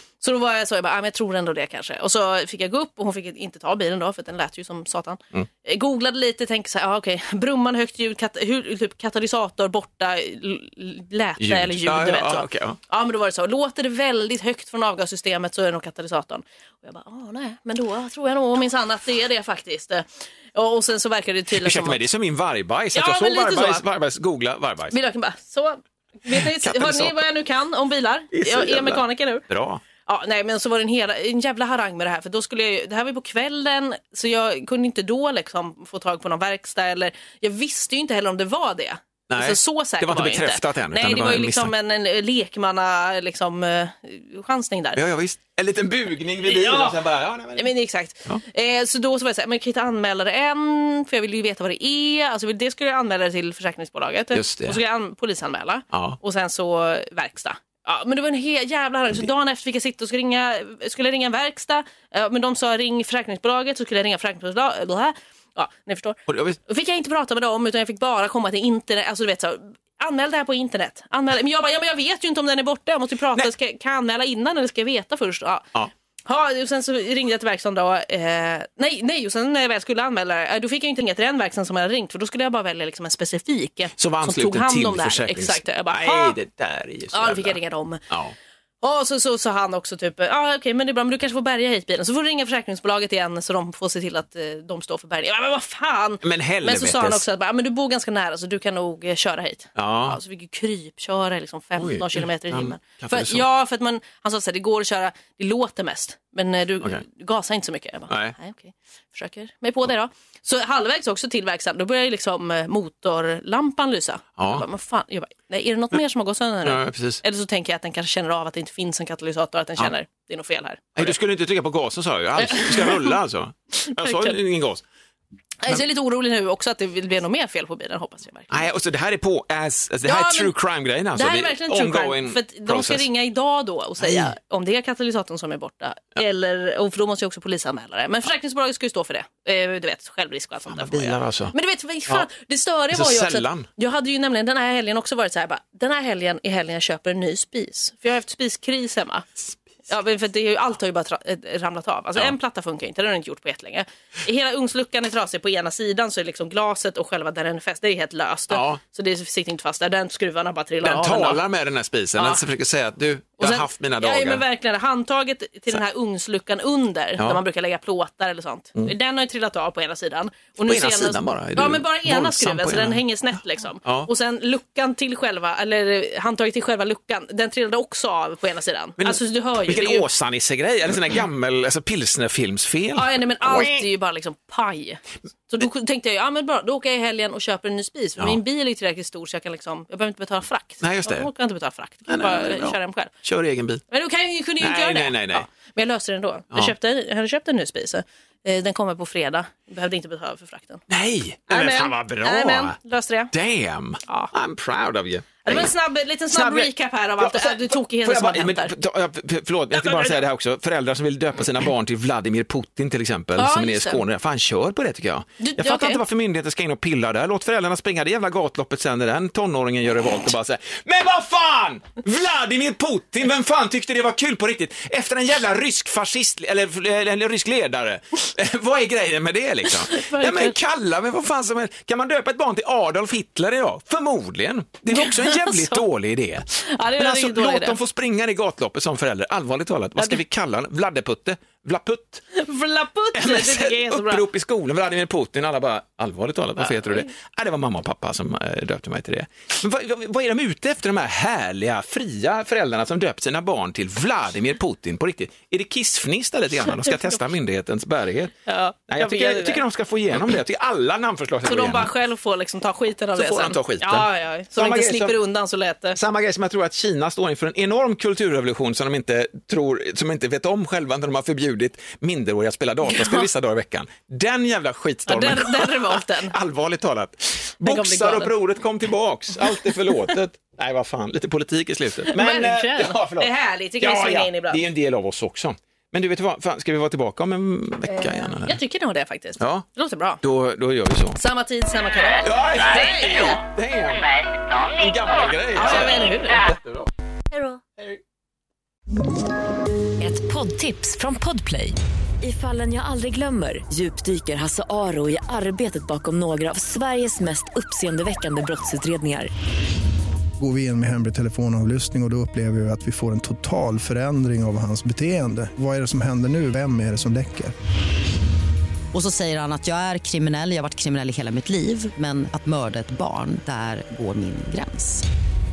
Så då var jag så, jag bara, ah, men jag tror ändå det kanske. Och så fick jag gå upp och hon fick inte ta bilen då för att den lät ju som satan. Mm. Eh, Googlade lite, tänkte så här, ah, okej, brumman, högt ljud, kat- hur, typ katalysator borta, läte Ljud. eller ljud, Ja, du vet. ja, så. okej, ja. ja, men då var det så, låter det väldigt högt från avgassystemet så är det nog katalysatorn. Och jag bara, ah, nej, men då tror jag nog minsann att det är det faktiskt. Eh, Och, och sen så verkar det tydligen Ursäkta som mig, att... det är som min vargbajs. Att Ja, jag men såg lite så. vargbajs, vargbajs, googla vargbajs. Min bara, så, Vet ni, hör ni vad jag nu kan om bilar? Jag är mekaniker nu. Bra. Ja, nej, men så var det en, hela, en jävla harang med det här. För då skulle jag, ju- det här var ju på kvällen, så jag kunde inte då liksom få tag på någon verksta. Eller, jag visste ju inte heller om det var det. Nej, Alltså, så säker det var inte jag bekräftat än, utan Nej, det det var var ju en liksom en, en lekmanna liksom, eh, chansning där. Ja, ja, visst. En liten bugning vid bilen Ja. och sen bara, ja, nej, men... Ja, Men exakt. Eh, så då så var jag så här, men jag kan inte anmäla det än, för jag vill ju veta vad det är. Alltså, det skulle jag anmäla det till försäkringsbolaget. Just det. Och så skulle jag an- polisanmäla. Ja. Och sen så verkstad. Ja, men det var en hel jävla harang. Så dagen efter fick jag sitta och skulle ringa, skulle ringa en verkstad. Eh, men de sa ring försäkringsbolaget, så skulle jag ringa försäkringsbolaget. Ja, ni förstår. Då fick jag inte prata med dem utan jag fick bara komma till internet. Alltså du vet så, anmäl det här på internet. Anmäl. Men jag bara, ja men jag vet ju inte om den är borta. Jag måste ju prata. Nej. Ska, kan jag anmäla innan eller ska jag veta först? Ja. Ja. Ja, och sen så ringde jag till verkstaden då. Eh, nej, nej, och sen när jag väl skulle anmäla eh, då fick jag inte ringa till den verkstaden som jag hade ringt för då skulle jag bara välja liksom en specifik Som var ansluten till försäkrings... Exakt, jag bara, Nej, det där är ju så Ja, då fick jag ringa dem. Ja. Och så sa så, så han också typ, ja okej men det är bra men du kanske får bärga hit bilen. Så får du ringa försäkringsbolaget igen så de får se till att eh, de står för bärgning. Ja, men vad fan! Men helvetes. Men så sa han också att ja, men du bor ganska nära så du kan nog eh, köra hit. Ja. så fick ju krypköra liksom 15 Oj, kilometer i timmen. För, ja, för att man, han sa att det går att köra, det låter mest. Men eh, du, du gasar inte så mycket. Bara, Nej. nej. okej. Försöker mig på det då. Så halvvägs också till verkstaden, då börjar ju liksom eh, motorlampan lysa. Ja. Jag bara, men fan, jag bara, nej, är det något mer som har gått sönder nu? Ja, precis. Eller så tänker jag att den kanske känner av att det inte finns en katalysator, att den känner det är något fel här. Nej, du skulle inte trycka på gasen sa jag ju. Du ska rulla alltså. Jag sa ju ingen gas. Nej, så jag är lite orolig nu också att det blir något mer fel på bilen, hoppas jag verkligen. Nej, och så det här är på, as, alltså, det här Ja, är true men- crime-grejen alltså. det här är verkligen true crime. För de ska process. ringa idag då och säga om det är katalysatorn som är borta. Eller, och för då måste jag också polisanmäla det. Men försäkringsbolaget ska ju stå för det. Eh, du vet, självrisk och allt sånt där. bilar alltså. Men du vet, fan, det störiga Så var ju också att jag hade ju nämligen den här helgen också varit så här, bara, den här helgen är helgen jag köper en ny spis. För jag har haft spiskris hemma. Ja, men för det är ju, allt har ju bara tra- eh, ramlat av. Alltså, En platta funkar inte, det har den inte gjort på jättelänge. Hela ugnsluckan är trasig på ena sidan så är liksom glaset och själva där den är fäst, det är helt löst. Ja. Så det sitter inte fast där, den skruvarna bara trillar Den av. en dag. talar med den här spisen. Ja. Den försöker säga att du, jag har sen- haft mina Ja, dagar. men verkligen. Handtaget till den här ugnsluckan under, där man brukar lägga plåtar eller sånt. Den har ju trillat av på ena sidan. Och Mm. ena sidan bara? Ja, men bara ena skruven, på så den hänger snett liksom. Ja. Och sen luckan till själva, eller handtaget till själva luckan, den trillade också av på ena sidan. Men alltså du hör ju. Vilken ju... Åsa-Nisse-grej, eller sån här gammel alltså, pilsnerfilmsfel. Ja, nej, men allt är ju bara liksom paj. Så då tänkte jag, ja men bra, då åker jag i helgen och köper en ny spis. För Ja. min bil är ju tillräckligt stor så jag kan liksom, jag behöver inte betala frakt. Nej, just det. Jag orkar inte betala frakt, jag kan Nej, nej, bara nej, köra hem själv. Kör egen bil. Men då kan jag, ju- kunde jag ju inte Nej, göra det. nej, nej, nej. Ja, men jag löste det ändå. Ja. Jag, köpte, jag hade köpt en ny spis. Eh, Den kommer på fredag. Jag behövde inte betala för frakten. Nej, men fan vad bra. Jajamän, löste det. Damn, Ja. I'm proud of you. Det var en snabb, liten snabb, Snabb- recap här av allt Ja, det tokigheter som har hänt där. Förlåt, jag ska bara säga det här också. Föräldrar som vill döpa sina barn till Vladimir Putin till exempel, Ja, som är nere i. Skåne. Fan, kör på det tycker jag. Du- jag ja, fattar okej. inte varför myndigheter ska in och pilla där. Låt föräldrarna springa det jävla gatloppet sen när den tonåringen gör revolt och bara säger Men vad fan! Vladimir Putin, vem fan tyckte det var kul på riktigt? Efter en jävla rysk fascist, eller, eller, rysk ledare. vad är grejen med det liksom? ja, men kalla men vad fan som helst. Kan man döpa ett barn till Adolf Hitler idag? Förmodligen. Det är också en jävligt Alltså. dålig idé. Ja, det är men en alltså, låt idé. dem få springa det gatloppet som förälder. Allvarligt talat, vad ska vi kalla honom? Vladdeputte? Vlaputt? Vlaputt. Upprop i skolan, Vladimir Putin, alla bara, allvarligt talat, varför heter du det? Nej, det var mamma och pappa som äh, döpte mig till det. Men vad, vad, vad är de ute efter, de här härliga, fria föräldrarna som döpt sina barn till Vladimir Putin på riktigt? Är det kissfniss där lite grann? De ska testa myndighetens bärighet? Ja, Nej, jag, tycker, jag tycker de ska få igenom det. Jag tycker alla namnförslag ska Så de bara igenom. själv får liksom ta skiten av Så det får de ta skiten. Ja, ja. Så Samma de inte slipper som- undan så lätt. det. Samma grej som jag tror att Kina står inför en enorm kulturrevolution som de inte, tror, som de inte vet om själva när de har förbjudit minderåriga att spela dataspel vissa dagar i veckan. Den jävla skitstormen. Ja, den- den revolten. Allvarligt talat. Boxarupproret kom tillbaks, allt är förlåtet. Nej, vad fan, lite politik i slutet. Verkligen. eh, ja. Det är härligt, tycker jag ja, svänger ja, in ibland. Det är en del av oss också. Men du vet vad, fan, ska vi vara tillbaka om en vecka igen? Eller? Jag tycker nog det faktiskt. Ja. Det låter bra. Då, då gör vi så. Samma tid, samma kanal. Ja, damn. En gammal grej. Ja, eller hur? Jättebra. Ett poddtips från Podplay. I fallen jag aldrig glömmer djupdyker Hasse Aro i arbetet bakom några av Sveriges mest uppseendeväckande brottsutredningar. Går vi in med hemlig telefonavlyssning och, och då upplever vi att vi får en total förändring av hans beteende. Vad är det som händer nu? Vem är det som läcker? Och så säger han att jag är kriminell, jag har varit kriminell i hela mitt liv men att mörda ett barn, där går min gräns.